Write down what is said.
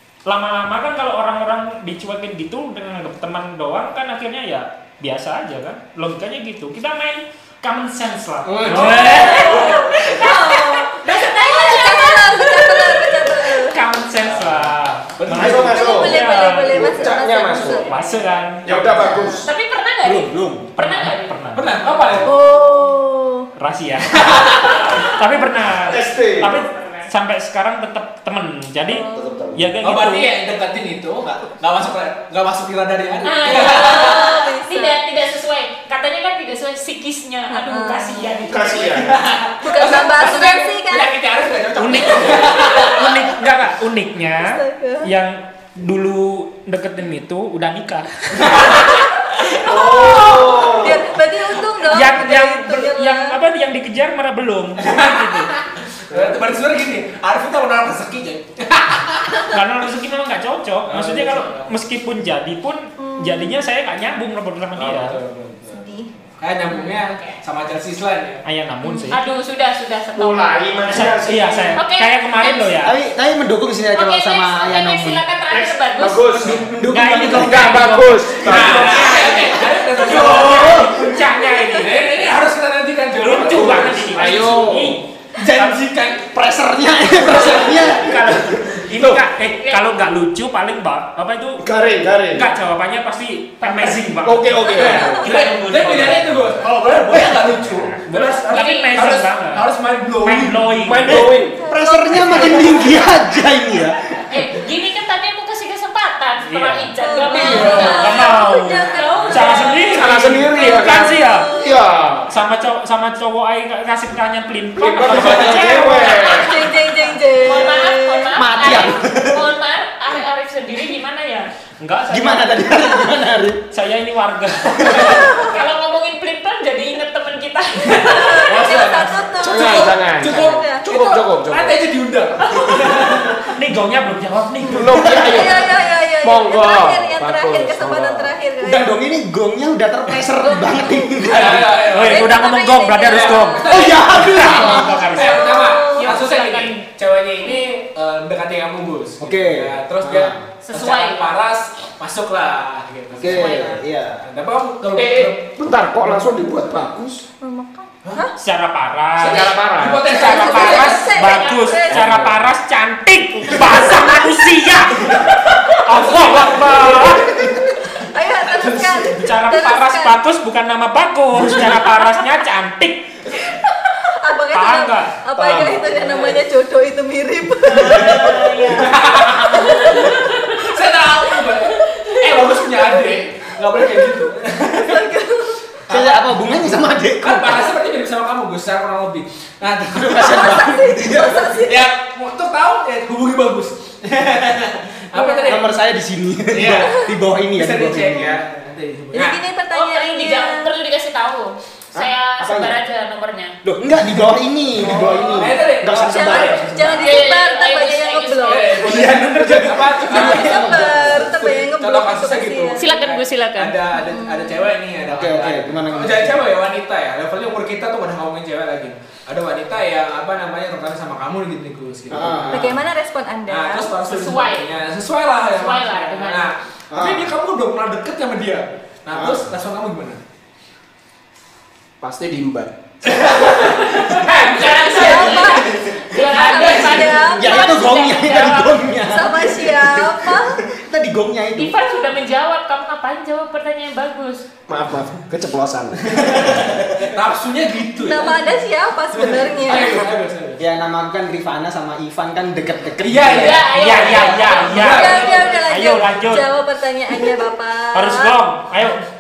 lama-lama kan kalau orang-orang dicuekin gitu dengan anggap teman doang kan akhirnya ya biasa aja kan. Logikanya gitu. Kita main common sense lah. Oh, Besok aja. Pecah telur, pecah telur, pecah telur. Common sense lah. Masuk, masuk. Boleh, boleh, boleh, masuk, Puncaknya masuk, masuk. masuk. Masuk kan? Ya udah bagus. Tapi pernah nggak Ah, nih? Belum, belum. Pernah, Pernah. pernah. pernah apa ya? Oh. rahasia ya. tapi pernah ST. tapi sampai sekarang tetap temen jadi Tetap tahu. ya kayak Oh, gitu berarti ya deketin itu nggak nggak masuk nggak masuk di radar ya? Oh, Ah, iya. tidak tidak sesuai. Katanya kan tidak sesuai psikisnya. Aduh Ah. kasihan itu. ya, gitu. Kasihan. Bukan tambah asuransi kan? Penyakitnya harus nggak cocok. unik unik enggak enggak uniknya Astaga. yang dulu deketin itu udah nikah Biar, berarti untung dong. yang Oh, udah yang itu, ya. yang apa yang dikejar malah belum gitu. Berarti sebenarnya gini, Arif itu orang rezeki jadi. karena rezeki memang nggak cocok Oh, maksudnya iya, kalau iya. meskipun jadi pun Hmm. jadinya saya nggak nyambung nomor Ah, sama dia Sedih. Kayak nyambungnya sama Chelsea Island ya. ayah namun sih Aduh sudah sudah stop. Mulai Saya- masih iya saya Oke, kayak kemarin next. loh ya Tapi tapi mendukung sih Oke kalau next, sama oke Ayano. next silakan terakhir bagus. Bagus. Nah, Nggak, Mendukung banget ini kalau- Enggak bagus. Nah, Eh, puncaknya ini Ini, ini harus kita nantikan dulu. lucu banget ini Ayo. Ih, Janjikan presernya, presernya. kalau ini Tuh. nggak- eh, kalau nggak lucu paling ba- apa itu Garing, garing. nggak jawabannya pasti amazing banget Oke, oke. Kita yang Dan bedanya itu bos, kalau Oh, boleh boleh nggak lucu. Terus, tapi Ini amazing Harus banget harus mind blowing. mind blowing Main going. Presernya makin tinggi aja ini ya. Eh gini kan tadi aku kasih kesempatan setelah Iya. Ican gak mau. nggak mau. salah sendiri Salah sendiri ya kan kan? sih ya Iya. sama cowok sama cowok aing nggak kasih pertanyaan pelin Ini kan sama banyak cewek. Jeng jeng jeng jeng. Mohon maaf, mohon maaf. Mati Arif, mohon maaf, Arif, Arif sendiri gimana ya? enggak saya, Gimana tadi? Gimana Arif? saya ini warga Kalau ngomongin pelin jadi inget temen kita. Yang satu tuh. Jangan, jangan. Cukup, jangan. cukup, Cukup, cukup, cukup. Nanti aja diundang. nih gongnya belum jawab nih Belum ya, Iya ayo. iya iya iya. iya. Monggo. Yang terakhir, yang terakhir Bagus, kesempatan monggo. terakhir. guys. Udah dong ini gongnya udah terpreser banget ini. Ayo, ayo, ayo. Oh, iya, udah ngomong gong berarti harus gong Oh ya, aduh. Ngomong harus. Eh, pertama, Iya, kasusnya silakan. gini, ceweknya ini eh, dekati kamu Gus. gitu Oke. ya. Terus dia Ah. Sesuai. secara paras, masuklah. Gitu. Oke, iya. Tapi kamu kalau Eh, eh. Bentar kok langsung dibuat bagus. Mau makan? Hah? secara parah eh, Secara parah. Hipotesis secara Saya- paras saya- bagus, saya- secara paras cantik, bahasa manusia. Allah Akbar. Ayo teruskan. Secara Teruskan. paras bagus bukan nama bagus, secara parasnya cantik. Apakah itu Paham nggak? apakah Paham. itu yang namanya jodoh itu mirip? Nah. Saya tahu. Mbak. Eh, bagus punya adik. Nggak boleh kayak gitu. Saya apa hubungannya sama adekku? Kan parasnya berarti mirip sama kamu Gus, secara kurang lebih. Nah, terus- ya, mau- tuh tahu ya hubungi bagus. Apa Oh, tadi? Nomor saya di sini. Iya. Di bawah ini ya. Bisa di bawah dicek ini. ya. Nanti dihubungi. Jadi Nah, gini Oh, perlu, pertanyaannya. dijawab, perlu dikasih tahu. Saya Apanya? sebar aja nomornya. Loh, enggak di bawah ini, di bawah ini. Eh, tadi. Enggak usah ya? sebar. Jangan jangan Iya, iya, iya, disebar, tak iya, banyak iya, yang iya, ngeblok. Eh, Iya, bener juga. Apa? Jangan iya. disebar, tak banyak yang ngeblok. Contoh kasusnya gitu. Kasihan. Silakan, Bu, silakan. Ada ada ada cewek nih, ada Hmm. Oke, ada- oke, ada- gimana, gimana? Oh, Jangan cewek ya, wanita ya. Levelnya umur kita tuh udah ngomongin cewek lagi. Ada wanita yang apa namanya tertarik sama kamu gitu nih Gus gitu. Ah. Bagaimana respon Anda? Nah, terus harus Sesuai. ditanya. Sesuai lah. ya, Sesuai lah maksudnya. dengan- Nah, tapi Ah. dia kamu udah pernah deket sama dia. Nah, Ah. terus respon kamu gimana? Pasti diimbat. Eh, bicara Siapa? saya. Biar ada Sama siapa? Ya itu gongnya, itu tadi gongnya. Sama siapa? Tadi gongnya itu. Ivan sudah menjawab, kamu ngapain jawab pertanyaan yang bagus? Maaf, maaf. Keceplosan. Nafsunya gitu ya. Nama Anda siapa sebenarnya? Ayo, ayo, ayo, ayo. Ya nama kan Rifana sama Ivan kan deket-deket. Iya, iya. Iya, iya, iya, iya. Udah, udah, udah Ayo lanjut. lanjut. Jawab pertanyaannya, Bapak. Harus gong. Ayo.